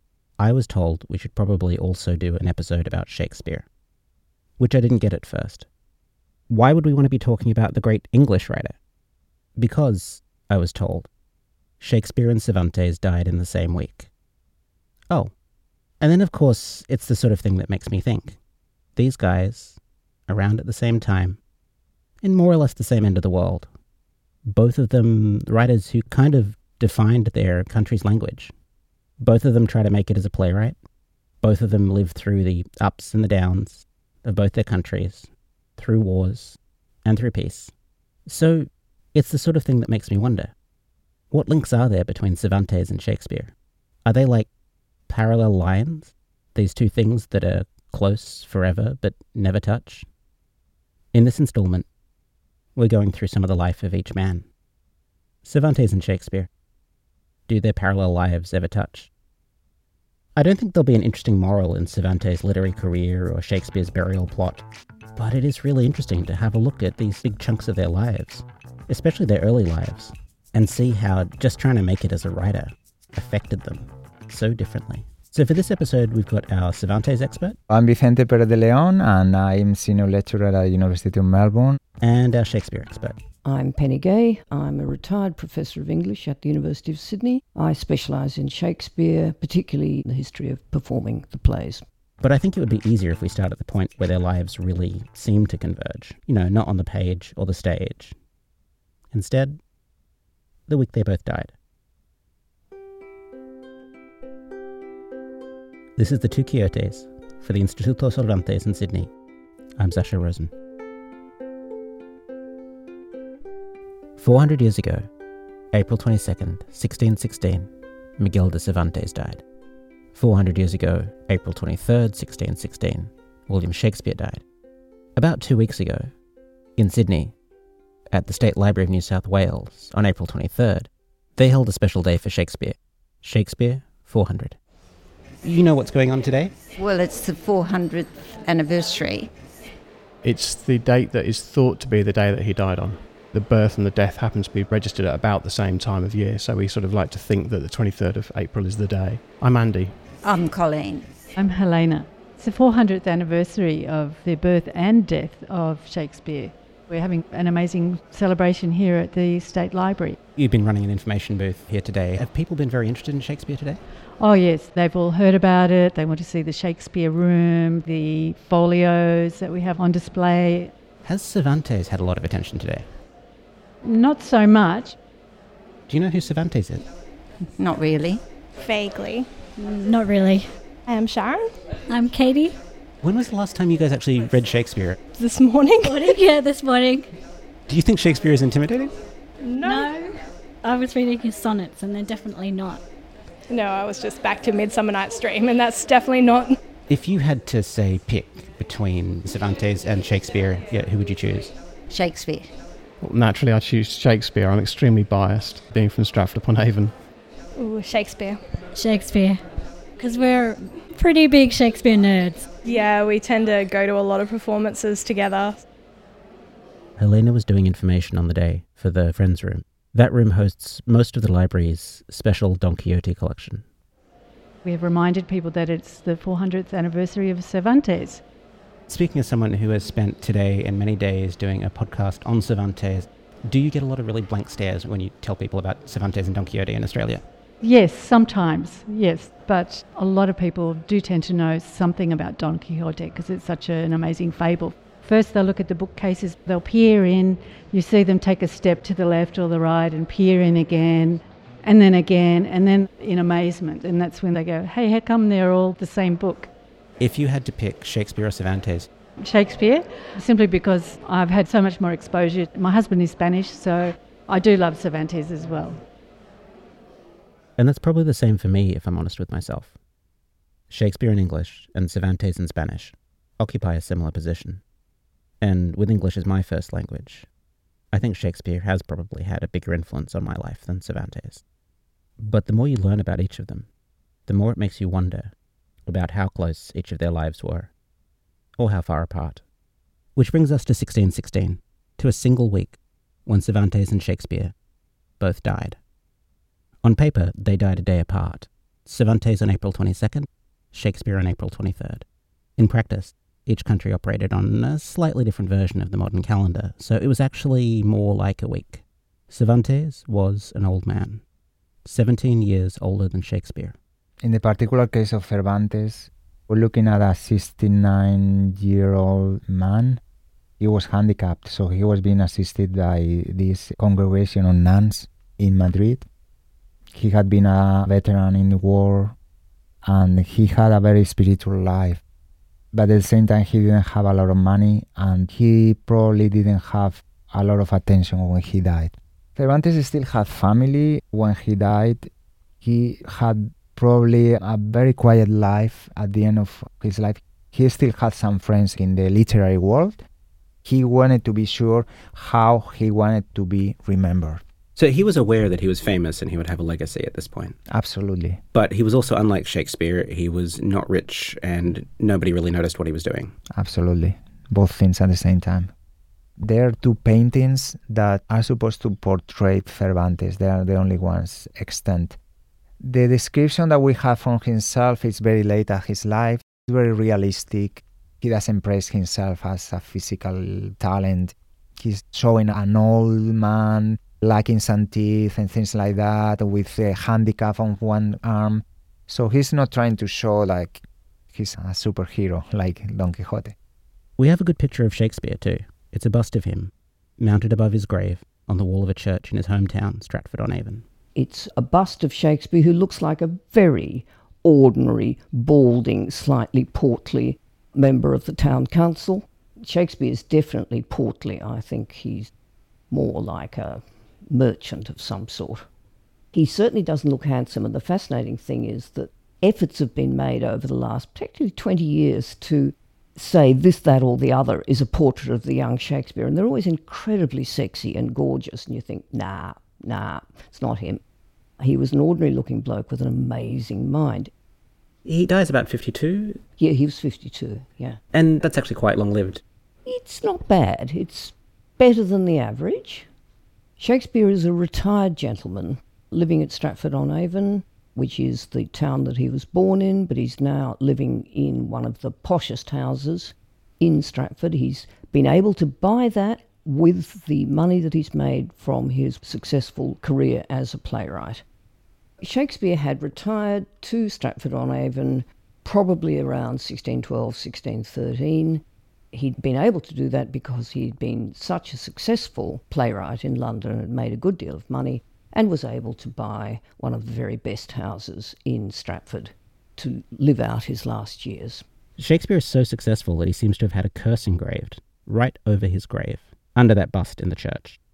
I was told we should probably also do an episode about Shakespeare, which I didn't get at first. Why would we want to be talking about the great English writer? Because, I was told, Shakespeare and Cervantes died in the same week. Oh. And then, of course, it's the sort of thing that makes me think. These guys, around at the same time, in more or less the same end of the world, both of them writers who kind of defined their country's language. Both of them try to make it as a playwright. Both of them lived through the ups and the downs of both their countries, through wars and through peace. So it's the sort of thing that makes me wonder what links are there between Cervantes and Shakespeare? Are they like parallel lines? These two things that are close forever but never touch? In this installment, we're going through some of the life of each man. Cervantes and Shakespeare. Do their parallel lives ever touch? I don't think there'll be an interesting moral in Cervantes' literary career or Shakespeare's burial plot, but it is really interesting to have a look at these big chunks of their lives, especially their early lives, and see how just trying to make it as a writer affected them so differently. So for this episode, we've got our Cervantes expert. I'm Vicente Perez de Leon, and I'm senior lecturer at the University of Melbourne. And our Shakespeare expert. I'm Penny Gay. I'm a retired professor of English at the University of Sydney. I specialise in Shakespeare, particularly the history of performing the plays. But I think it would be easier if we start at the point where their lives really seem to converge. You know, not on the page or the stage. Instead, the week they both died. This is the Two Quixotes for the Instituto Cervantes in Sydney. I'm Sasha Rosen. 400 years ago, April 22nd, 1616, Miguel de Cervantes died. 400 years ago, April 23rd, 1616, William Shakespeare died. About two weeks ago, in Sydney, at the State Library of New South Wales on April 23rd, they held a special day for Shakespeare. Shakespeare 400. You know what's going on today? Well, it's the 400th anniversary. It's the date that is thought to be the day that he died on. The birth and the death happen to be registered at about the same time of year, so we sort of like to think that the 23rd of April is the day. I'm Andy. I'm Colleen. I'm Helena. It's the 400th anniversary of the birth and death of Shakespeare. We're having an amazing celebration here at the State Library. You've been running an information booth here today. Have people been very interested in Shakespeare today? Oh, yes, they've all heard about it. They want to see the Shakespeare room, the folios that we have on display. Has Cervantes had a lot of attention today? Not so much. Do you know who Cervantes is? Not really. Vaguely. Not really. I am Sharon. I'm Katie. When was the last time you guys actually read Shakespeare? This morning. Morning, yeah, this morning. Do you think Shakespeare is intimidating? No. I was reading his sonnets, and they're definitely not. No, I was just back to Midsummer Night's Dream, and that's definitely not. If you had to say pick between Cervantes and Shakespeare, yeah, who would you choose? Shakespeare. Well, naturally, I choose Shakespeare. I'm extremely biased, being from Stratford upon Avon. Ooh, Shakespeare. Shakespeare. Because we're pretty big Shakespeare nerds. Yeah, we tend to go to a lot of performances together. Helena was doing information on the day for the Friends Room. That room hosts most of the library's special Don Quixote collection. We have reminded people that it's the 400th anniversary of Cervantes. Speaking as someone who has spent today and many days doing a podcast on Cervantes, do you get a lot of really blank stares when you tell people about Cervantes and Don Quixote in Australia? Yes, sometimes, yes. But a lot of people do tend to know something about Don Quixote because it's such an amazing fable. First, they'll look at the bookcases, they'll peer in, you see them take a step to the left or the right and peer in again, and then again, and then in amazement. And that's when they go, hey, how come they're all the same book? If you had to pick Shakespeare or Cervantes, Shakespeare, simply because I've had so much more exposure. My husband is Spanish, so I do love Cervantes as well. and that's probably the same for me if I'm honest with myself. Shakespeare in English and Cervantes in Spanish occupy a similar position. And with English as my first language, I think Shakespeare has probably had a bigger influence on my life than Cervantes. But the more you learn about each of them, the more it makes you wonder about how close each of their lives were, or how far apart. Which brings us to 1616, to a single week when Cervantes and Shakespeare both died. On paper, they died a day apart Cervantes on April 22nd, Shakespeare on April 23rd. In practice, each country operated on a slightly different version of the modern calendar, so it was actually more like a week. Cervantes was an old man, 17 years older than Shakespeare. In the particular case of Cervantes, we're looking at a 69 year old man. He was handicapped, so he was being assisted by this congregation of nuns in Madrid. He had been a veteran in the war and he had a very spiritual life. But at the same time, he didn't have a lot of money and he probably didn't have a lot of attention when he died. Cervantes still had family when he died. He had probably a very quiet life at the end of his life. He still had some friends in the literary world. He wanted to be sure how he wanted to be remembered. So he was aware that he was famous and he would have a legacy at this point. Absolutely. But he was also unlike Shakespeare. He was not rich and nobody really noticed what he was doing. Absolutely. Both things at the same time. There are two paintings that are supposed to portray Cervantes. They are the only ones extant. The description that we have from himself is very late at his life, it's very realistic. He doesn't praise himself as a physical talent. He's showing an old man lacking some teeth and things like that, with a handicap on one arm. So he's not trying to show like he's a superhero like Don Quixote. We have a good picture of Shakespeare too. It's a bust of him, mounted above his grave on the wall of a church in his hometown, Stratford on Avon. It's a bust of Shakespeare who looks like a very ordinary, balding, slightly portly member of the town council. Shakespeare is definitely portly. I think he's more like a merchant of some sort. He certainly doesn't look handsome, and the fascinating thing is that efforts have been made over the last particularly 20 years to say this, that, or the other is a portrait of the young Shakespeare, and they're always incredibly sexy and gorgeous, and you think, nah, nah, it's not him. He was an ordinary looking bloke with an amazing mind. He dies about 52, Yeah, he was 52, yeah. and that's actually quite long lived. It's not bad. It's better than the average. Shakespeare is a retired gentleman living at Stratford on Avon, which is the town that he was born in, but he's now living in one of the poshest houses in Stratford. He's been able to buy that with the money that he's made from his successful career as a playwright. Shakespeare had retired to Stratford on Avon probably around 1612, 1613. He'd been able to do that because he'd been such a successful playwright in London and made a good deal of money and was able to buy one of the very best houses in Stratford to live out his last years. Shakespeare is so successful that he seems to have had a curse engraved right over his grave, under that bust in the church.